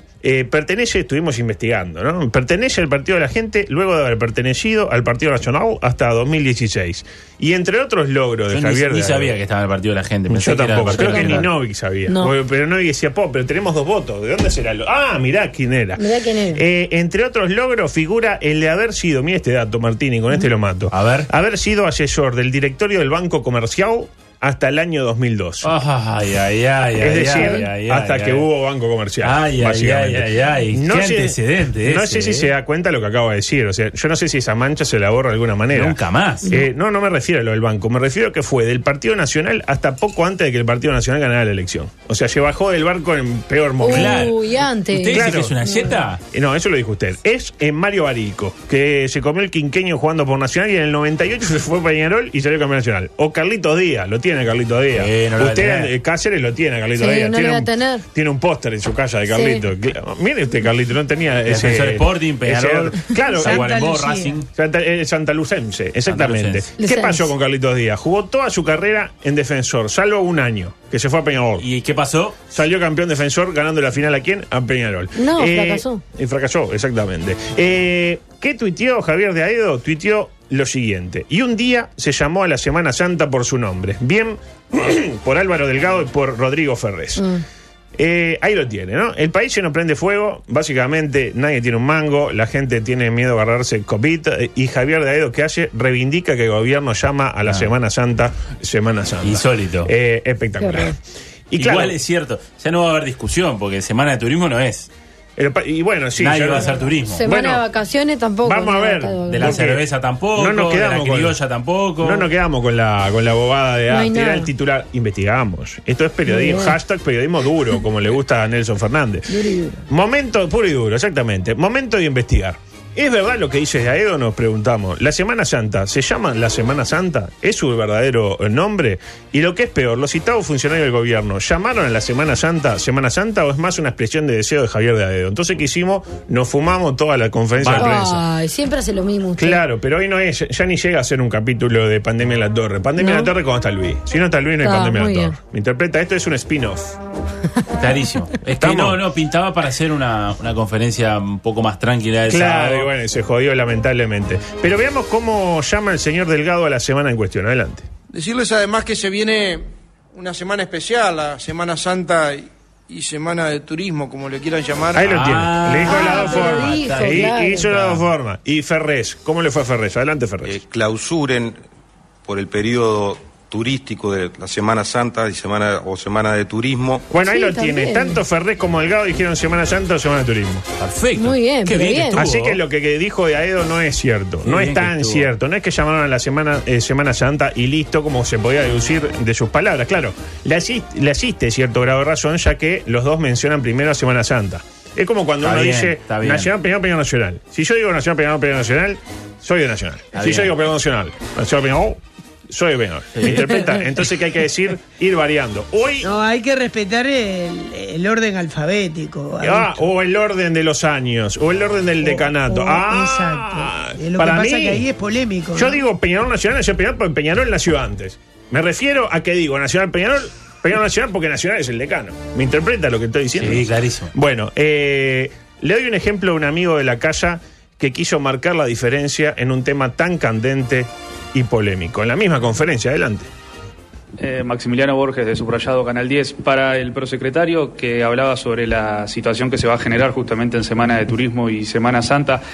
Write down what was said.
Eh, pertenece, estuvimos investigando, ¿no? Pertenece al Partido de la Gente luego de haber pertenecido al Partido Nacional hasta 2016. Y entre otros logros de Yo ni- Javier ni, de- sabía que estaba en el partido de la gente. Pensé Yo que era el tampoco, partido creo que de ni la gente. Novik sabía. No. Porque- Pero Novik decía, po, pero tenemos dos votos, ¿de dónde será? lo-?" Ah, mirá quién era. Mirá quién era. Eh, entre otros logros figura el de haber sido, mira este dato Martini, con este lo mato. A ver. Haber sido asesor del directorio del Banco Comercial hasta el año 2002. Ay, ay, ay, ay. es decir, ay, ay, hasta ay, que ay. hubo Banco Comercial. Ay, ay, básicamente. ay, ay, ay. Qué antecedente No ese, sé si eh. se da cuenta lo que acabo de decir. O sea, yo no sé si esa mancha se la borra de alguna manera. Nunca más. Eh, no, no me refiero a lo del banco. Me refiero a que fue del Partido Nacional hasta poco antes de que el Partido Nacional ganara la elección. O sea, se bajó del barco en Uh. peor momento. Claro. Uy, antes. ¿Usted Claro. dice que es una yeta? Eh, No, eso lo dijo usted. Es en Mario Barico, que se comió el quinqueño jugando por Nacional y en el 98 se fue para Peñarol y salió campeón nacional. O Carlitos Díaz, lo tiene Carlitos Díaz. Sí, no lo va a usted, tener. eh, Cáceres, lo tiene Carlitos Sí, Díaz. no lo tiene, va a un, tener. tiene un póster en su casa de Sí. Carlitos. Cla- Mire usted, Carlitos, no tenía ese. Defensor Sporting, ese- Peñarol, claro, Tacuarembó, Lucía. Racing. Santa, eh, santalucense, exactamente. Santalucense. ¿Qué Lucense. pasó con Carlitos Díaz? Jugó toda su carrera en defensor, salvo un año, que se fue a Peñarol. ¿Y qué pasó? Salió campeón defensor ganando la final a quién? A Peñarol. No, fracasó. Y fracasó, exactamente. Eh, ¿Qué tuiteó Javier de Aedo? Tuiteó lo siguiente. Y un día se llamó a la Mm. Semana Santa por su nombre. Bien por Álvaro Delgado y por Rodrigo Ferrés. Eh, ahí lo tiene, ¿no? El país se nos prende fuego, básicamente nadie tiene un mango, la gente tiene miedo a agarrarse el copito, eh, y Javier Daedo, que hace? Reivindica que el gobierno llama a la Semana Santa Semana Santa. Ah. Insólito. Eh, Qué espectacular. horror. Y Igual claro, es cierto, ya no va a haber discusión porque Semana de Turismo no es. el pa- y bueno, sí, Nadie ya va no- a hacer turismo. Semana Bueno, de vacaciones tampoco. vamos a nada, ver, todo. De la Porque cerveza tampoco, no nos quedamos de la con- criolla tampoco. No nos quedamos con la, con la bobada de No ah, hay tirar nada. el titular. Investigamos. Esto es periodismo, Muy bien. hashtag periodismo duro, como le gusta a Nelson Fernández. Duro y duro. Momento puro y duro, exactamente. Momento de investigar. ¿Es verdad lo que dice Daedo? Nos preguntamos. ¿La Semana Santa se llama la Semana Santa? ¿Es su verdadero eh, nombre? Y lo que es peor, los citados funcionarios del gobierno llamaron a la Semana Santa Semana Santa o es más una expresión de deseo de Javier Daedo. Entonces, ¿qué hicimos? Nos fumamos toda la conferencia de prensa. Ay, siempre hace lo mismo usted. Claro, pero hoy no es, ya ni llega a ser un capítulo de Pandemia en la Torre. Pandemia en No. la Torre cuando está Luis. Si no está Luis, no hay Ah, Pandemia en muy la Torre. bien. Me interpreta, esto es un spin-off. Clarísimo. Es que ¿Estamos? no, no, pintaba para hacer una, una conferencia un poco más tranquila del Claro, sábado. y bueno, y se jodió lamentablemente. Pero veamos cómo llama el señor Delgado a la semana en cuestión. Adelante. Decirles además que se viene una semana especial, la Semana Santa y, y Semana de Turismo, como le quieran llamar. Ahí lo tiene. Ah, Le dijo de las ah, dos pero formas. dijo, Y- claro. Hizo de las dos formas. Y Ferrés, ¿cómo le fue a Ferrés? Adelante, Ferrés. eh, clausuren por el periodo turístico de la Semana Santa y semana o Semana de Turismo Bueno, ahí Sí, lo tiene. también. Tanto Ferrés como Delgado dijeron Semana Santa o Semana de Turismo. Perfecto. Muy bien, Qué pero bien, que bien. estuvo. Así que lo que que dijo de Aedo no es cierto, Qué no bien es que tan estuvo. cierto, no es que llamaron a la semana, eh, semana Santa y listo, como se podía deducir de sus palabras. Claro, le, asis- le asiste cierto grado de razón, ya que los dos mencionan primero a Semana Santa. Es como cuando Está uno bien, dice está bien. Nacional, Peñón, Peñón Nacional. Si yo digo Nacional, Peñón, Peñón Nacional, soy de Nacional. si bien. yo digo Peñón Nacional, Nacional, Peñón, soy de Peñón. ¿Me interpreta? Entonces, ¿qué hay que decir? Ir variando. Hoy No, hay que respetar el, el orden alfabético. Eh, Ah, adulto. o el orden de los años, o el orden del decanato. o- ah, exacto. Eh, Lo para que pasa mí, que ahí es polémico. Yo ¿no? digo Peñarol Nacional, Nacional Peñarol, porque Peñarol nació antes. Me refiero a que digo Nacional Peñarol, Peñarol Nacional, porque Nacional es el decano. ¿Me interpreta lo que estoy diciendo? Sí, clarísimo. Bueno, eh, le doy un ejemplo a un amigo de la casa que quiso marcar la diferencia en un tema tan candente y polémico. En la misma conferencia, adelante. Eh, Maximiliano Borges de Subrayado Canal 10 para el prosecretario que hablaba sobre la situación que se va a generar justamente en Semana de Turismo y Semana Santa.